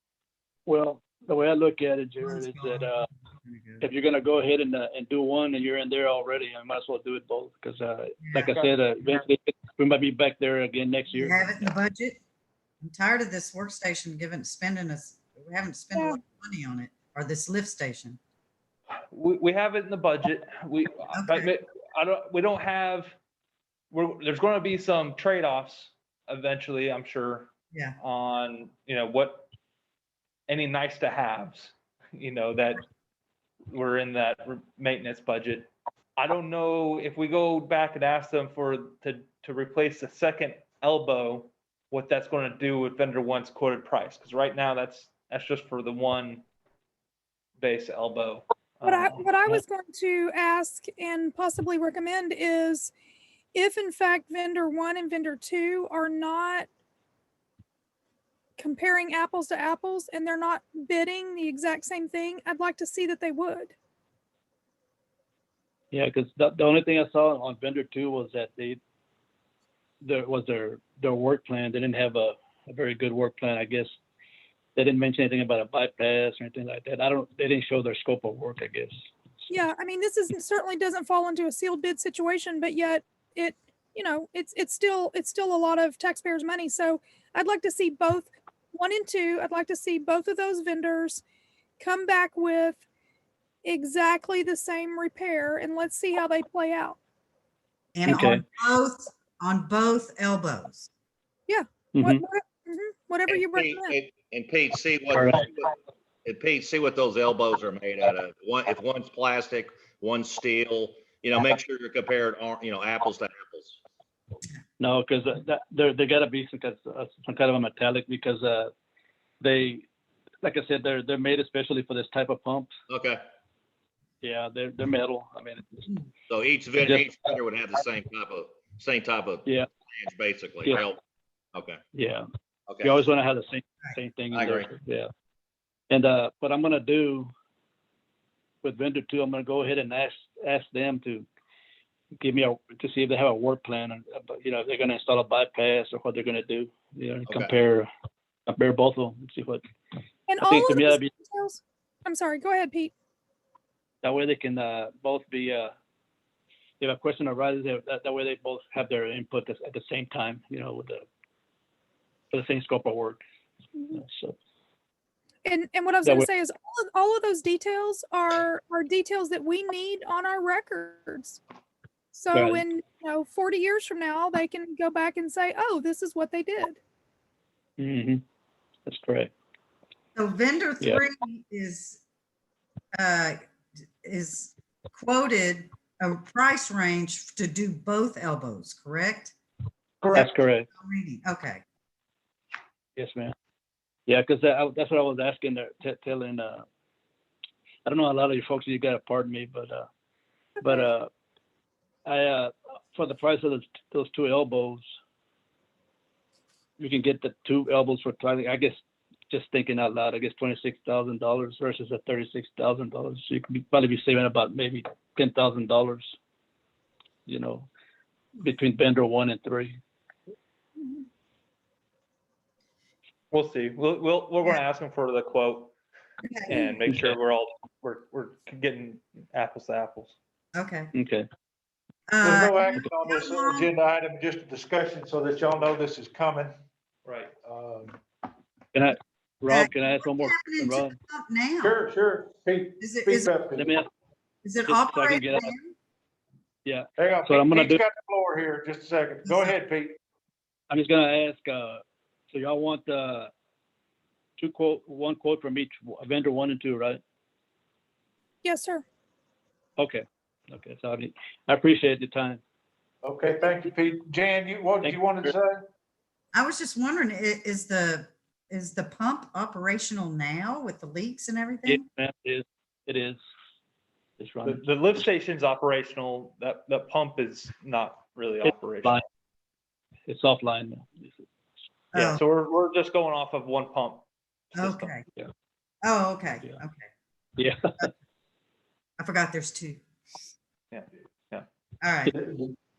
Well, the way I look at it, Jared, is that, uh, if you're gonna go ahead and, uh, and do one and you're in there already, I might as well do it both, because, uh, like I said, uh, eventually, we might be back there again next You year. have it in the budget? I'm tired of this workstation giving, spending us, we haven't spent a lot of money on it, or this lift station. We, we have it in the budget. We, but Okay. I don't, we don't have, we're, there's going to be some trade-offs eventually, I'm sure. Yeah. On, you know, what, any nice to haves, you know, that were in that re- maintenance budget. I don't know if we go back and ask them for, to, to replace the second elbow, what that's going to do with vendor one's quoted price, because right now that's, that's just for the one base elbow. What I, Um, what I yeah. was going to ask and possibly recommend is if in fact vendor one and vendor two are not comparing apples to apples and they're not bidding the exact same thing, I'd like to see that they would. Yeah, because the, the only thing I saw on vendor two was that they, there was their, their work plan. They didn't have a, a very good work plan, I guess. They didn't mention anything about a bypass or anything like that. I don't, they didn't show their scope of work, I guess. Yeah, I mean, this isn't, certainly doesn't fall into a sealed bid situation, but yet it, you know, it's, it's still, it's still a lot of taxpayers' money. So I'd like to see both, one and two, I'd like to see both of those vendors come back with exactly the same repair and let's see how they play out. And Okay. on both, on both elbows. What- Mhm. what- mhm, Whatever And you page- recommend. and- And Pete, see All what, right. and Pete, see what those elbows are made out of. One, if one's plastic, one's steel, you know, make sure you're compared, uh, you know, apples to apples. No, because that, there, there gotta be some, kind of- some kind of a metallic because, uh, they, like I said, they're, they're made especially for this type of pump. Okay, Yeah, they're, Mm-hmm. they're metal. I mean, it's- so each vendor, Just- each vendor would have the same type of, same type of. Yeah. flange, Basically, Yeah. help. Okay, yeah. okay. You always want to have the same, same thing. in I there, agree. Yeah. And, uh, what I'm gonna do with vendor two, I'm gonna go ahead and ask, ask them to give me a, to see if they have a work plan, and, uh, but, you know, if they're gonna install a bypass or what they're gonna do. You know, compare, compare both of them, and see what, And I all think of to me, those that'd be, details, I'm sorry, go ahead, Pete. that way they can, uh, both be, uh, if a question arises, they- that, that way they both have their input at at the same time, you know, with the, for the same scope of work, you know, so. And, and what I was That going would- to say is all of, all of those details are, are details that we need on our records. So Right. in, you know, 40 years from now, they can go back and say, oh, this is what they did. Mm-hmm. That's correct. So vendor Yeah. three is, uh, is quoted a price range to do both elbows, correct? That's correct. I'm Reading, okay. Yes, ma'am. Yeah, because that, I- that's what I was asking, there, t- telling, uh, I don't know a lot of you folks, you gotta pardon me, but, uh, but, uh, I, uh, for the price of those, those two elbows, you can get the two elbows for, twenty- I guess, just thinking out loud, I guess twenty-six thousand dollars versus the thirty-six thousand dollars. So you could be- probably be saving about maybe ten thousand dollars, you know, between vendor one and three. We'll see. We'll, we'll, we're gonna ask them for the quote Okay, and make sure we're all, we're, we're getting apples to apples. Okay. Okay. There's no Uh, action on this agenda item, just a discussion so that y'all know this is coming. Right. Um, Can I, Right. Rob, can I ask one more? what's happening to Rob, the pump Now, Sure, sure. Pete, is it, Pete's is, up. let me ask, is it so I can operating get up. now? Hang on. So I'm gonna Pete's do- got the floor here, just a second. Go ahead, Pete. I'm just gonna ask, uh, so y'all want, uh, two quote, one quote from each vendor, one and two, right? Yes, sir. Okay, okay, so I need, I appreciate the time. Okay, thank you, Pete. Jan, you, what did you want to say? I was just wondering, i- is the, is the pump operational now with the leaks and Yes, everything? ma'am, It is, it is. It's The, running. the lift station's operational. That, that pump is not really It's operational. fine. It's offline now. Yeah, Oh, so we're, we're just going off of one pump. system. Okay. yeah. Oh, okay, okay. Yeah. Yeah, I forgot there's two. Yeah, yeah. All right.